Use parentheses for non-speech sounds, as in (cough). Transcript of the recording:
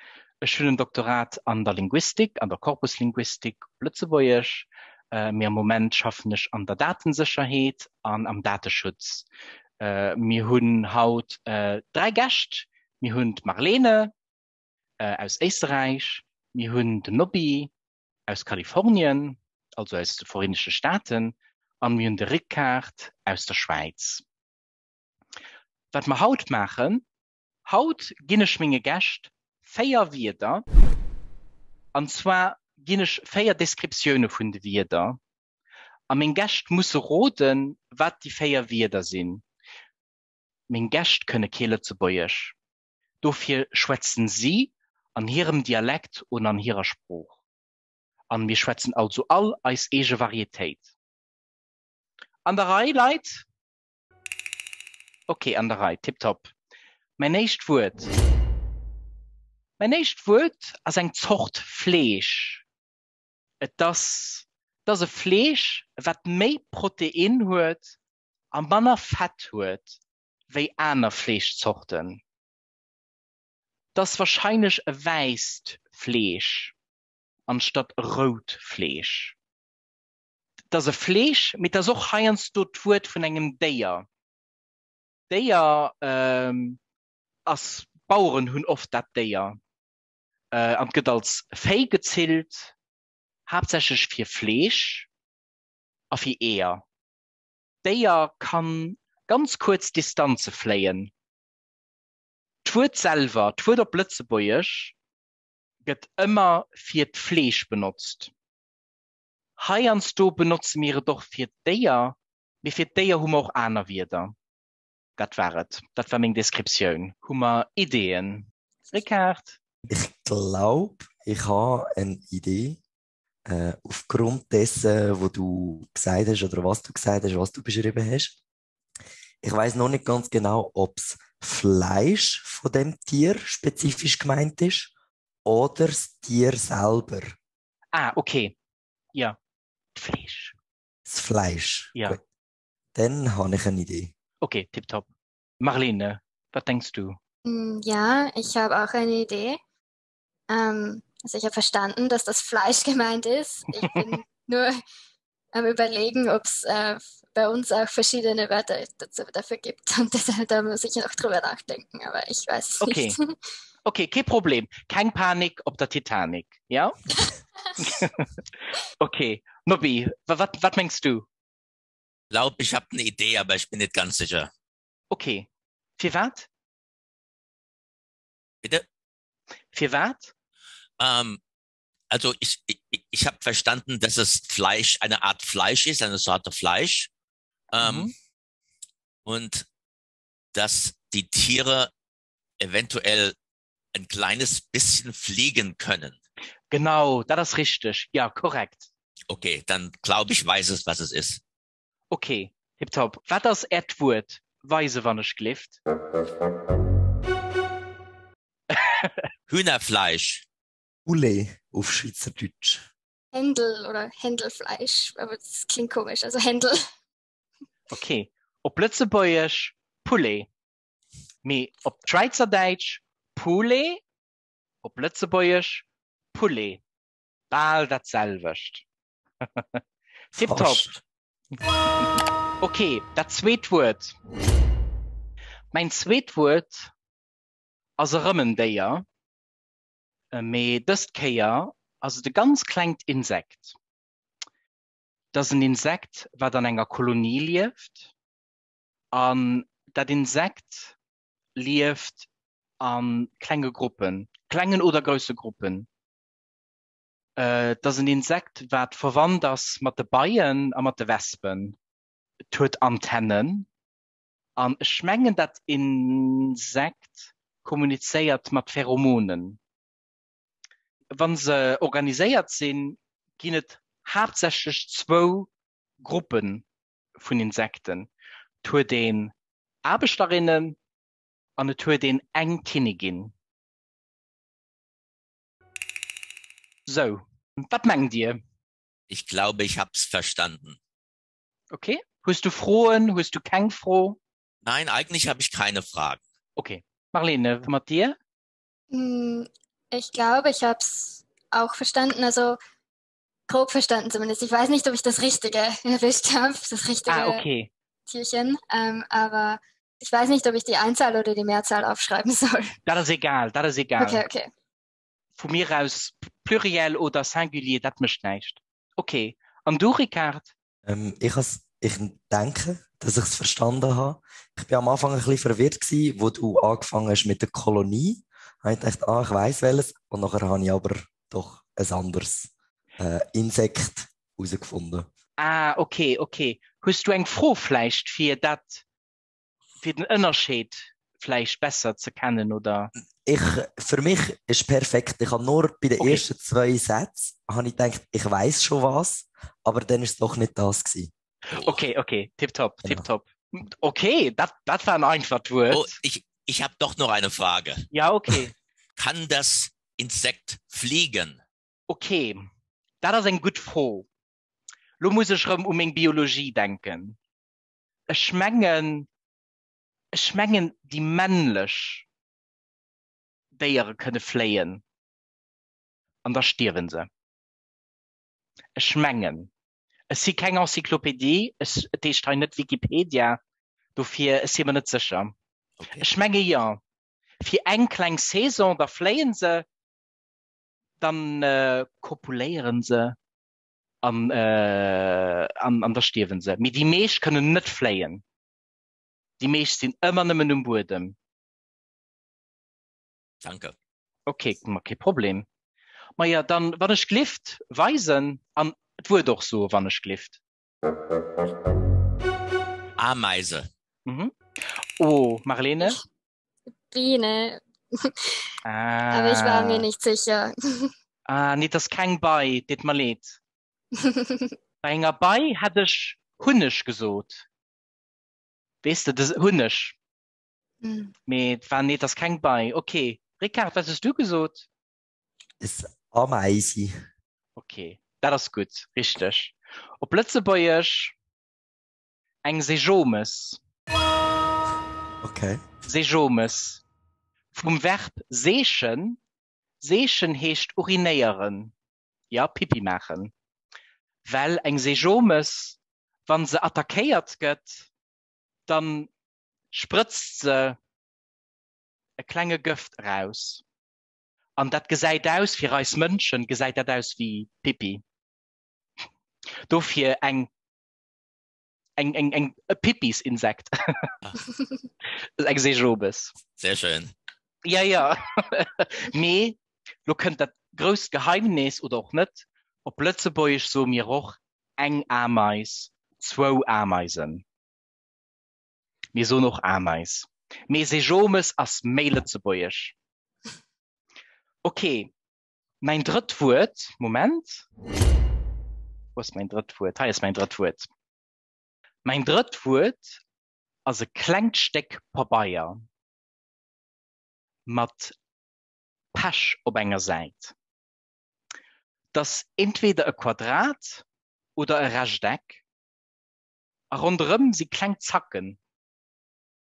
Ech hunn Doktorat an der Linguistik, an der Korpuslinguistik Lützebuierch, äh, mir Moment schaffennech an der Datensicherheet an am Datenschutz. Äh, mir hunn haut äh, drei Gächt, mir hunn Marlene äh, aus Eestreich, mir hunn den Nobby, aus Kalifornien, also aus den Vereinigten Staaten, an mir de Ricard aus der Schweiz. Wat ma haut machen, haut Ginneschminge gascht, feier wieder, an zwar ginnech feier Deskriptionune vun de Wider. Am en Gascht muss roden, wat die feier Wider sinn. Min Gascht könne kehle ze beuech. Dofir schwätzen sie an ihrem Dialekt und an ihrer Spruch an mir schwätzen also all als ege Varietéit. An der Reihe leid Okay, an der Reihe tipptop. Mein nächst Wort. Mein nächst Wort as eng zocht Fleisch. das das dat se Fleisch wat méi Protein huet am Banner fett huet, wéi aner Fleisch zochten. Das wahrscheinlich erweist Fleisch anstatt Rotfleisch. Das se Fleisch mit der soch haiers dort wurt vun engem Deier. Deier ähm, as Bauuren hunn oft dat Deier äh, am Gedals fé gezielt, hauptsächlich fir Fleisch a fir eher. Deier kann ganz kurz Distanze fleien. Tuselver tu der Blitztzebuech gëtt immer fir d Fleech benutzt. Haiiers du benutzt mir doch fir déier wie fir déier hummer auch aner wieder. Dat waret, dat war még Deskriptionun. Hummer Ideen. Ricard? Ich glaube, ich habe eine Idee. Äh, aufgrund dessen, was du gesagt hast oder was du gesagt hast, was du beschrieben hast. Ich weiß noch nicht ganz genau, ob es Fleisch von dem Tier spezifisch gemeint ist oder das Tier selber? Ah, okay. Ja. Fleisch. Das Fleisch. Ja. Gut. Dann habe ich eine Idee. Okay, tipptopp. Marlene, was denkst du? Mm, Ja, ich habe auch eine Idee. Ähm, also ich habe verstanden, dass das Fleisch (laughs) gemeint ist. Ich bin (laughs) nur am Überlegen, ob es äh, bei uns auch verschiedene Wörter dazu, dafür gibt. Und deshalb (laughs) da muss ich noch drüber nachdenken, aber ich weiß es Okay. nicht. Okay, kein Problem. Kein Panik ob der Titanic. Ja? (laughs) okay. Nobby, was, meinst du? glaube, ich habe eine Idee, aber ich bin nicht ganz sicher. Okay. Für was? Bitte? Für was? Ähm, also ich, ich, ich habe verstanden, dass es Fleisch, eine Art Fleisch ist, eine Sorte Fleisch. Ähm, Mhm. Und dass die Tiere eventuell ein kleines bisschen fliegen können. Genau, das ist richtig. Ja, korrekt. Okay, dann glaube ich, weiß es, was es ist. Okay, tipptopp. Was das Edward? Weise wann ich glift? (laughs) Hühnerfleisch. Poulet auf Schweizerdeutsch. Händel oder Händelfleisch, aber das klingt komisch. Also Händel. Okay. Op Lützebäuerisch Poulet. Me op Schweizerdeutsch Poulet, op Lützebäuerisch Poulet. Ball dat selwicht. Tipptopp. (laughs) Okay, dat Zweetwort. Mein Zweetwort as rëmmen déier méi dëst Käier as de ganz kleint Insekt. Das ein Insekt, wat an enger Kolonie lieft, an dat Insekt lieft an klenge Gruppen, klengen oder grösse Gruppen. Äh, dats een Insekt wat verwandt ass mat de Bayien a mat de Wespen huet Antennen an schmengen dat Insekt kommuniceiert mat Pheromonen. Wann se organiséiert sinn, ginet hauptsächlich zwo Gruppen von Insekten. Tour den Abestarinnen und tue den Engkinnigin. So, Was mengt dir? Ich glaube, ich hab's verstanden. Okay. Hast du frohen, hast du kein froh? Nein, eigentlich habe ich keine Fragen. Okay. Marlene, mit dir? Hm, Ich glaube, ich habe es auch verstanden, also grob verstanden zumindest. Ich weiß nicht, ob ich das Richtige (laughs) erwischt habe, das richtige Ah, okay. Türchen, ähm, aber ich weiß nicht, ob ich die Einzahl oder die Mehrzahl aufschreiben soll. Das ist egal, das ist egal. Okay, okay. Von mir aus pluriel oder singulier, das mischt nicht. Okay. Und du, Ricard? Ähm, ich, has, ich denke, dass ich es verstanden habe. Ich bin am Anfang ein bisschen verwirrt gewesen, wo du angefangen hast mit der Kolonie. Habe ich gedacht, ah, ich weiss welches. Und nachher habe ich aber doch ein anderes äh, Insekt herausgefunden. Ah, okay, okay. Hast du ein Frohfleisch für das, für den Unterschied vielleicht besser zu kennen, oder? Ich, für mich ist perfekt. Ich habe nur bei den Okay. ersten zwei Sätzen habe ich gedacht, ich weiß schon was, aber dann ist es doch nicht das gewesen. Okay, okay. Tipptopp, Genau. tipptopp. Okay, das, das war ein einfaches Wort. Oh, ich, ich habe doch noch eine Frage. Ja, okay. (laughs) Kann das Insekt fliegen? Okay. Das ist ein gut froh. Lo muss ich rum um eng Biologie denken. Es schmengen, schmengen die männlech déiere kënne fléien an der stiwen se es schmengen. Es si keng Enzyklopädie es deicht net Wikipedia. Dofir es si net sicher. Okay. ich menge ja. Fir engkleng saison da fleien se dann äh, kopuléieren se an, äh, an an der stewen se mit die meesch können net fleien die meescht sinn ëmmer nëmmen um Burdem danke. Okay ma ke problem. Ma ja dann wannnech klift weisen? An wur doch so wannnech klift ameise. Mhm. oh marlene? Biene ah. aber ich war mir nicht sicher. Ah, nee das kein bei dit mal lädt (laughs) enger bei hättech hunnisch gesot weißt du das hunnisch mhm. mit wann nee das kein bei okay. Rickard was hast du gesot ist armer easy. Okay. Da das gut. Richtig. Ob letzte beiisch eng sejomes. Okay. Sejomes. Vom verb sechen sechen hecht urinéieren ja pipi machen. Weil eng sejomes wann se attackiert gëtt dann spritzt se e klenge Gëft raus. An dat gesäit aus fir als Mënschen gesäit dat aus wie Pippi. Dofir eng eng eng eng e Pippis Insekt (laughs) eng se Jobes. Sehr schön. Ja ja (laughs) Me lo kënnt dat gröst Geheimnis oder auch net, op Plötze boich so mir ochch eng Ameis, zwo Ameisen mir so noch ameis. Me se Jomes ass Mele ze boyech. Okay, mein drittwurt moment. Was mein drittwur ist mein drittwur mein drittwur also klangsteck papaier mat pasch op enger seit das entweder e quadrat oder e radeck rundrem sie klang zacken